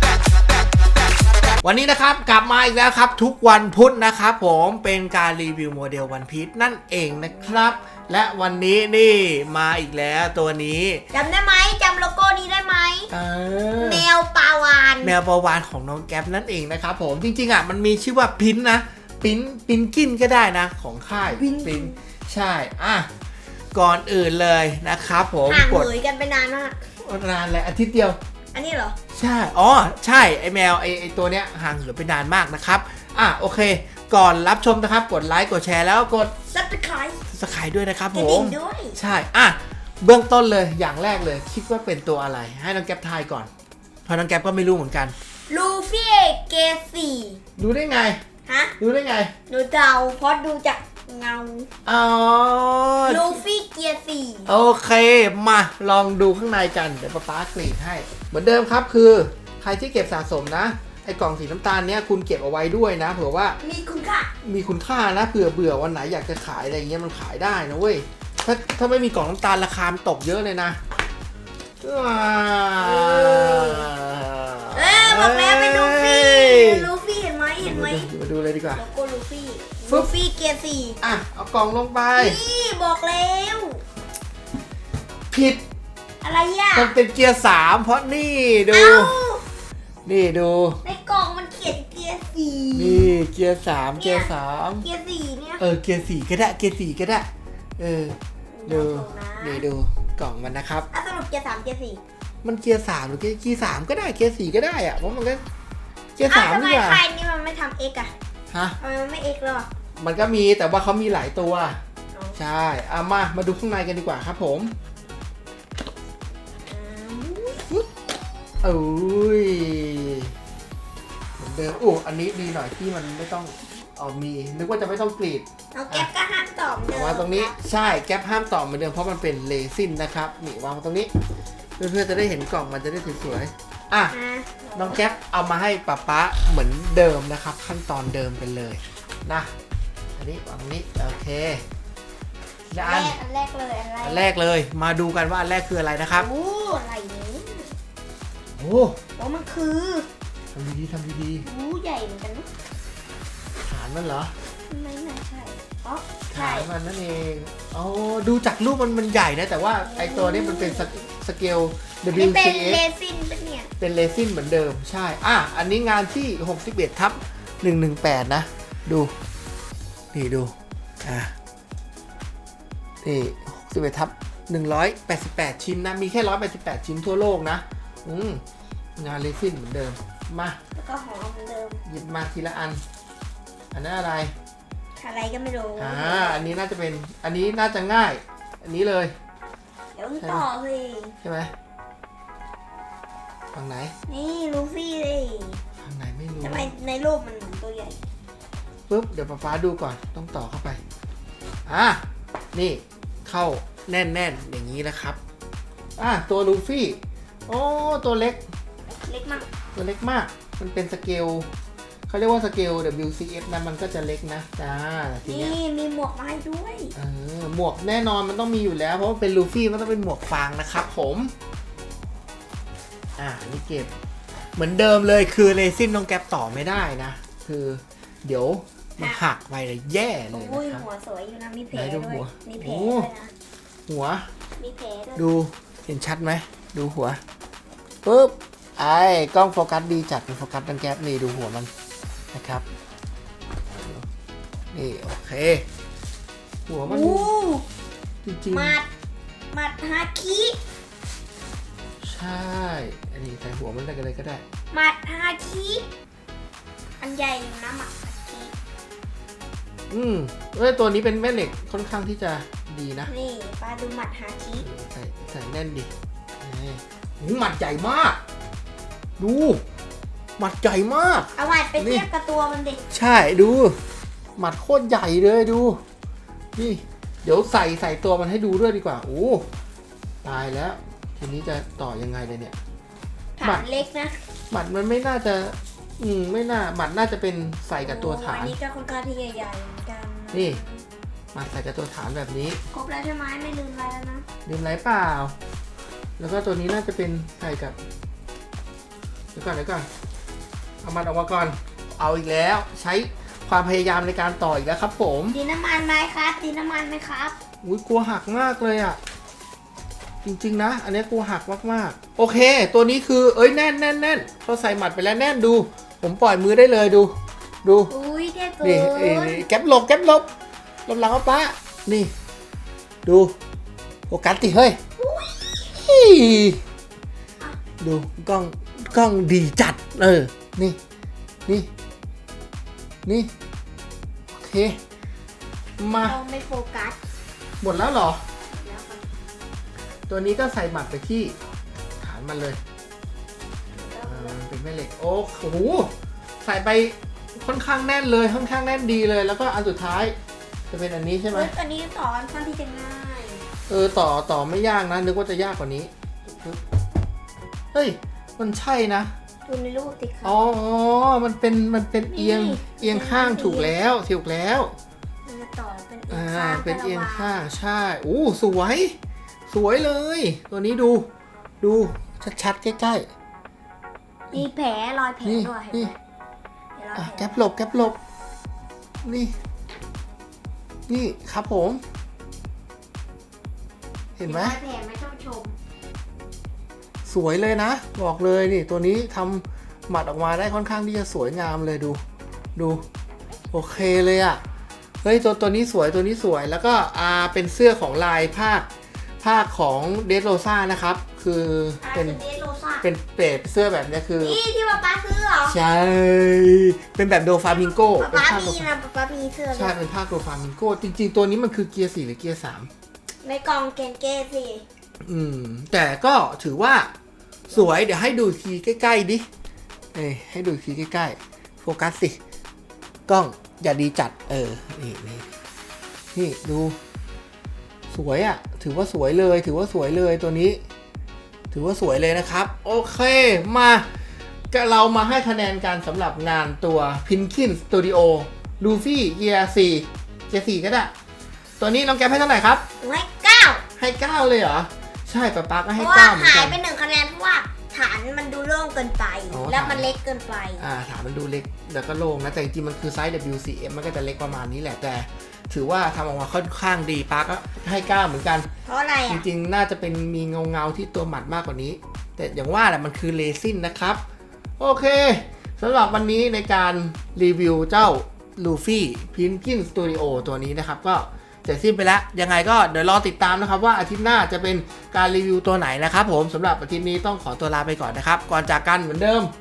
วันนี้นะครับ กลับมาอีกแล้วครับ ทุกวันพุธนะครับผมเป็นการรีวิวโมเดลวันพีชนั่นเองนะครับ และวันนี้นี่มาอีกแล้วตัวนี้จำได้ไหมจำโลโก้นี้ได้ไหมเออแมวปลาวานแมวประวานของน้องแก๊ปนั่นเองนะครับผมจริงๆอะมันมีชื่อว่าพินนะ พินพินกินก็ได้นะ ของค่ายพินใช่ อะ ก่อนอื่นเลยนะครับผมห่างกดเหยกันไปนานมาก นานเลยอาทิตย์เดียว อันนี้เหรอ ใช่ อ๋อ ใช่ ไอแมวไอไอตัวเนี้ยห่างเหินไปนานมากนะครับ อะ โอเค ก่อนรับชมนะครับ กดไลค์ กดแชร์แล้วกดซับสไครต์สไครด้วยนะครับกผระดิ่ม งด้วย ใช่ อะ เบื้องต้นเลย อย่างแรกเลย คิดว่าเป็นตัวอะไร ให้น้องแก๊ปทายก่อน เพราะน้องแก๊ปก็ไม่รู้เหมือนกัน ลูฟี่เกสี่ดูได้ไง ฮะดูได้ไง หนูเดาเพราะดูจาก เงา อ๋อ ลูฟี่เกียร์สี่โอเค มาลองดูข้างในกัน เดี๋ยวป๊าป๊ากรีดให้ เหมือนเดิมครับคือ ใครที่เก็บสะสมนะ ไอกล่องสีน้ำตาลเนี้ยคุณเก็บเอาไว้ด้วยนะ เผื่อว่ามีคุณค่ามีคุณค่านะเผื่อเบื่อวันไหนอยากจะขายอะไรเงี้ยมันขายได้นะเว้ย ถ้าถ้าไม่มีกล่องน้ำตาลราคามันตกเยอะเลยนะว้า มาดูเลยดีกว่าโลโก้ลูฟี่ฟึลูบ ฟี่เกียร์สี่อะ เอากล่องลงไป นี่บอกแล้วผิดอะไรอะมันเป็นเกียร์สามเพราะนี่ดู เอ้านี่ดู ในกล่องมันเขียนเกียร์สี่นี่เกียร์สามเกียร์สามเกียร์สี่เนี่ย เออเกียร์สี่ก็ได้เกียร์สี่ก็ได้เออดูนะ นี่ดูกล่องมันนะครับ อะสรุปเกียร์สามเกียร์สี่มันเกียร์สามหรือเกียร์เกียร์สามก็ได้เกียร์สี่ก็ได้อะเพราะมันก็เกียร์อ้าสาวมทำไมนี่หว่าใครนี่มันไม่ทำเอ็กอะ ฮะทำไมมันไม่เอ็กแล้วอะมันก็มีแต่ว่าเขามีหลายตัวอ๋อใช่เอามา มาดูข้างในกันดีกว่าครับผมอืมโอ้ยเหมือนเดิมโอ้อันนี้ดีหน่อยที่มันไม่ต้องเอามี นึกว่าจะไม่ต้องกรีดน้องแก๊ปก็ห้ามตอบเดิแต่มว่าตรงนี้ใช่แก๊ปห้ามต่อเหมือนเดิมเพราะมันเป็นเลซินนะครับ นี่วางตรงนี้ เพื่อนๆจะได้เห็นกล่องมันจะได้สวยๆอะอะ น้องแก๊ปเอามาให้ป๊าป๊าเหมือนเดิมนะครับ ขั้นตอนเดิมไปเลยนะอันนี้วางตรงนี้โอเคทีละอัอันนแรกอันแรกเลยอันแรกอันแรกเลยมาดูกันว่าอันแรกคืออะไรนะครับโอ้อะไรนี้โอ้โอ้มันคือทำดีๆทำดีโอ้ใหญ่เหมือนกันนะๆฐานมันเหรอไม่น่าใช่อ๋อใช่ฐานมันนั่นเองอ๋อดูจากรูปมันมันใหญ่นะแต่ว่าไอตัวนี้มันเป็นสเกสเกลอันนี้เป็น WCS เลซินเป็น เนี่ยเป็นเลซินเหมือนเดิมใช่ อะ อันนี้งานที่ 61ทับ118 นะ ดู นี่ดู อะ นี่61ทับ188 ชิ้นนะ มีแค่ 188 ชิ้นทั่วโลกนะ อืม งานเลซินเหมือนเดิม มาแล้วก็หอมเหมือนเดิม หยิบมาทีละอัน อันนั้นอะไร อะไรก็ไม่รู้ อ่า อันนี้น่าจะเป็น อันนี้น่าจะง่าย อันนี้เลย เดี๋ยวต่อสิ ใช่ไหม ฝั่งไหน นี่ลูฟี่เลยฝั่งไหนไม่รู้ทำไมในรูปมันเหมือนตัวใหญ่ ปุ๊บเดี๋ยวป๊าป๊าดูก่อนต้องต่อเข้าไป อะ นี่เข้าแน่นๆ อย่างนี้นะครับ อะ ตัวลูฟี่ โอ้ตัวเล็ก เล็กมาก ตัวเล็กมาก มันเป็นสเกลเขาเรียกว่าสเกล WCF นะมันก็จะเล็กนะจ้าทีนี่เนี้ยมีหมวกมาให้ด้วย เออหมวกแน่นอนมันต้องมีอยู่แล้ว เพราะว่าเป็นลูฟี่มันต้องเป็นหมวกฟางนะครับผม อะอันนี่เก็บ เหมือนเดิมเลยคือเลซินน้องแก๊ปต่อไม่ได้นะ คือเดี๋ยวมันหักไปเลยแย่เลยอุ้ยนะครับ หัวสวยอยู่นะมีแผลไหนดูด้วหัยว มีแผลโอ้ด้วยนะหัว มีแผลด้วยดูเห็นชัดไหม ดูหัวปุ๊บไอ้กล้องโฟกัสดีจัดเป็นโฟกัสดังแก๊ปนี่ดูหัวมันนะครับนี่โอเค หัวมันโอ้จริงหมัดหมัดฮาคิๆใช่ อันนี้ใส่หัวมันได้กันเลยก็ได้ หมัดฮาคิอันใหญ่อยู่นะหมัดฮาคิอืมเอ้ยตัวนี้เป็นแม่เหล็กค่อนข้างที่จะดีนะ นี่ปลาดูหมัดฮาคิใส่ใส่แน่นดินี่หูหมัดใหญ่มาก ดู หมัดใหญ่มาก เอาหมัดไปนี่เทียบกับตัวมันดิใช่ดู หมัดโคตรใหญ่เลยดู นี่ เดี๋ยวใส่ใส่ตัวมันให้ดูด้วยดีกว่า โอ้ ตายแล้ว ทีนี้จะต่อยังไงเลยเนี่ย หมัฐาดนเล็กนะหมัดมันไม่น่าจะ อืมไม่น่าหมัดน่าจะเป็นใส่กับตัวฐาอันนนี้ก็ค่อนข้างที่จะใหญ่เหมือนกันนี่หมาใส่กับตัวฐานแบบนี้ ครบแล้วใช่ไหมไม่ลืมอะไรแล้วนะลืมไรเปล่า แล้วก็ตัวนี้น่าจะเป็นใส่กับเดี๋ยวก่อนเดี๋ยวก่อนเอามันออกมาก่อนเอาอีกแล้วใช้ความพยายามในการต่ออีกแล้วครับ ผมดีน้ำมันไหมครับดีน้ำมันไหมครับอุ้ยกลัวหักมากเลยอะ จริง ๆ นะ อันนี้กลัวหักมากๆ โอเค ตัวนี้คือเอ้ยแน่นแน่นแน่นพอใส่หมัดไปแล้วแน่นดู ผมปล่อยมือได้เลยดู ดูอุ้ยเท่เกินี่นเอ้ยนี่แก๊ปหลบแก๊ปหลบหลบหลังเอาป้านี่ ดูโฟกัสติเฮ้ยอี้ดูกล้องกล้องดีจัด เออ นี่ นี่ นี่ โอเค มาเราไม่โฟกัส หมดแล้วเหรอแล้วกัน ตัวนี้ก็ใส่หมัดไปที่ฐานมันเลยอ่ามันเป็นแม่เหล็กโอ้โหใส่ไปค่อนข้างแน่นเลยค่อนข้างแน่นดีเลย แล้วก็อันสุดท้ายจะเป็นอันนี้ใช่ไหม เฮ้ยตอนนี้สอนค่อนที่จะง่ายเออต่อต่อไม่ยากนะนึกว่าจะยากกว่านี้เฮ้ย มันใช่นะ ดูในรูปสิครัอ๋อ มันเป็นมันเป็นเอียงนี่ เอียงข้างถูกแล้วถูกแล้ว มันจะต่อเป็นเอียอ่างข้างเป็นเอียงระหว่ข้างใช่ อู้สวย สวยเลย ตัวนี้ดูดูชัดๆใกล้มีแผลรอยแผลนี่ด้วยนี่เห็นไหมเดี๋ยวรอยๆอะแผลแก๊ปหลบแก๊ปหลบนี่ นี่ครับผม เห็นไหม รอยแผลไหม่ต้องชม สวยเลยนะ บอกเลยนี่ตัวนี้ทำหมัดออกมาได้ค่อนข้างที่จะสวยงามเลยดู ดู โอเคเลยอะ่ะเฮ้ยตัวตัวนี้สวยตัวนี้สวยแล้วก็อ่าเป็นเสื้อของลายภาค ภาคของเดสโรซ่านะครับ คืออะไรเป็นคือเดสโรซ่าเป็นเปรตเสื้อแบบเนี้ยคือนี่ที่ป๊าป๊าซื้อเหรอ ใช่ เป็นแบบโดฟามิงโกป๊าเป็นป๊าภาคมีนะป๊าป๊ามีเสื้อใช่ด้วยเป็นภาคโดฟามิงโกจริง ๆ ตัวนี้มันคือเกียร์สี่หรือเกียร์สามในกล่องเกนเก้สิอืม แต่ก็ถือว่าสวยเดี๋ยวให้ดูอีกทีใกล้ๆดิเอ้ยให้ดูอีกทีใกล้ๆ โฟกัสสิ กล้องอย่าดีจัด เออ นี่นี่นี่ดู สวยอะ่ะ ถือว่าสวยเลย ถือว่าสวยเลยตัวนี้ ถือว่าสวยเลยนะครับ โอเคมาก็เรามาให้คะแนนกันสำหรับงานตัว Pinkin Studio Luffy Year 4 Year 4ก็ได้ ตัวนี้น้องแก๊ปให้เท่าไหร่ครับหนูให้เก้าให้เก้าเลยเหรอ ใช่ป๊าป๊าก็เพให้ราะว่าเก้าเหมือนหากัยน ไปหนึ่งคะแนนเพราะว่า ฐานมันดูโล่งเกินไป อ๋อ แล้วฐานมันเล็กเกินไป อ่าถามมันดูเล็กแล้วก็โล่งนะแต่จริงๆมันคือไซส์ WCM มันก็จะเล็กประมาณนี้แหละแต่ ถือว่าทำออกมาค่อนข้างดีป๊าก็ให้เก้าเหมือนกัน เพราะอะไรจอะริงๆ น่าจะเป็นมีเงาเงาๆที่ตัวหมัดมากกว่านี้ แต่อย่างว่าแหละมันคือเลซินนะครับ โอเคสำหรับวันนี้ในการรีวิวเจ้าลูฟี่พินกินสตูดิโอตัวนี้นะครับ ก็ เสร็จสิ้นไปแล้ว ยังไงก็เดี๋ยวรอติดตามนะครับ ว่าอาทิตย์หน้าจะเป็นการรีวิวตัวไหนนะครับผมสำหรับอาทิตย์นี้ต้องขอตัวลาไปก่อนนะครับ ก่อนจากกันเหมือนเดิม